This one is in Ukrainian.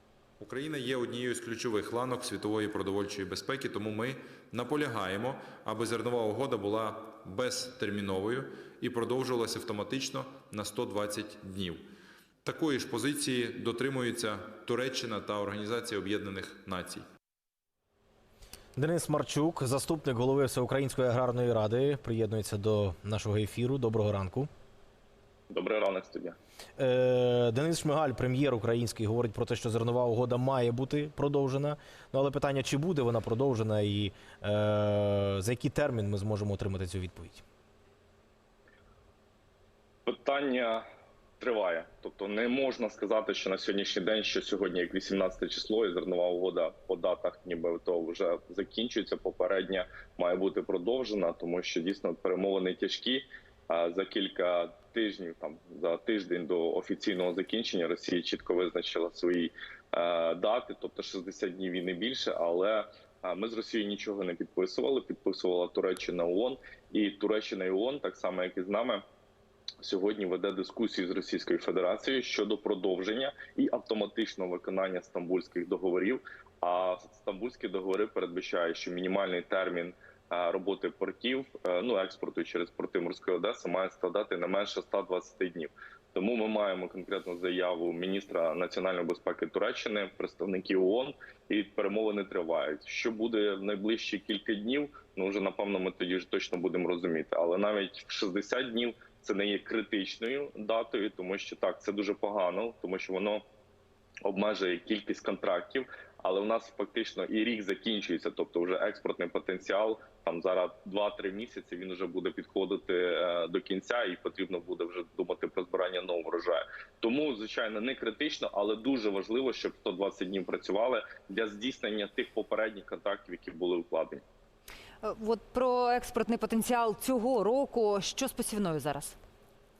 Україна є однією з ключових ланок світової продовольчої безпеки, тому ми наполягаємо, аби зернова угода була безтерміновою і продовжувалася автоматично на 120 днів. Такої ж позиції дотримуються Туреччина та Організація Об'єднаних Націй. Денис Марчук, заступник голови Всеукраїнської аграрної ради, приєднується до нашого ефіру. Доброго ранку. Добрий ранок, студія. Е, Денис Шмигаль, прем'єр український, говорить про те, що зернова угода має бути продовжена. Ну але питання, чи буде вона продовжена, і е, за який термін ми зможемо отримати цю відповідь? Питання триває. Тобто не можна сказати, що на сьогоднішній день, що сьогодні як 18 число, і зернова угода по датах, ніби то вже закінчується. Попередня має бути продовжена, тому що дійсно перемовини тяжкі. За кілька тижнів, там за тиждень до офіційного закінчення, Росія чітко визначила свої е, дати, тобто 60 днів і не більше. Але ми з Росією нічого не підписували. Підписувала Туреччина ООН, і Туреччина і ООН, так само як і з нами, сьогодні веде дискусії з Російською Федерацією щодо продовження і автоматичного виконання стамбульських договорів. А стамбульські договори передбачають, що мінімальний термін роботи портів, е, ну експорту через порти морської Одеси, має складати не менше 120 днів. Тому ми маємо конкретну заяву міністра національної безпеки Туреччини, представників ООН, і перемовини тривають. Що буде в найближчі кілька днів? Ну вже напевно ми тоді ж точно будемо розуміти. Але навіть в 60 днів це не є критичною датою, тому що так це дуже погано, тому що воно обмежує кількість контрактів. Але у нас фактично і рік закінчується, тобто вже експортний потенціал там зараз 2-3 місяці. Він вже буде підходити е, до кінця, і потрібно буде вже думати про збирання нового врожаю. Тому звичайно не критично, але дуже важливо, щоб 120 днів працювали для здійснення тих попередніх контрактів, які були укладені. Е, От про експортний потенціал цього року. Що з посівною зараз?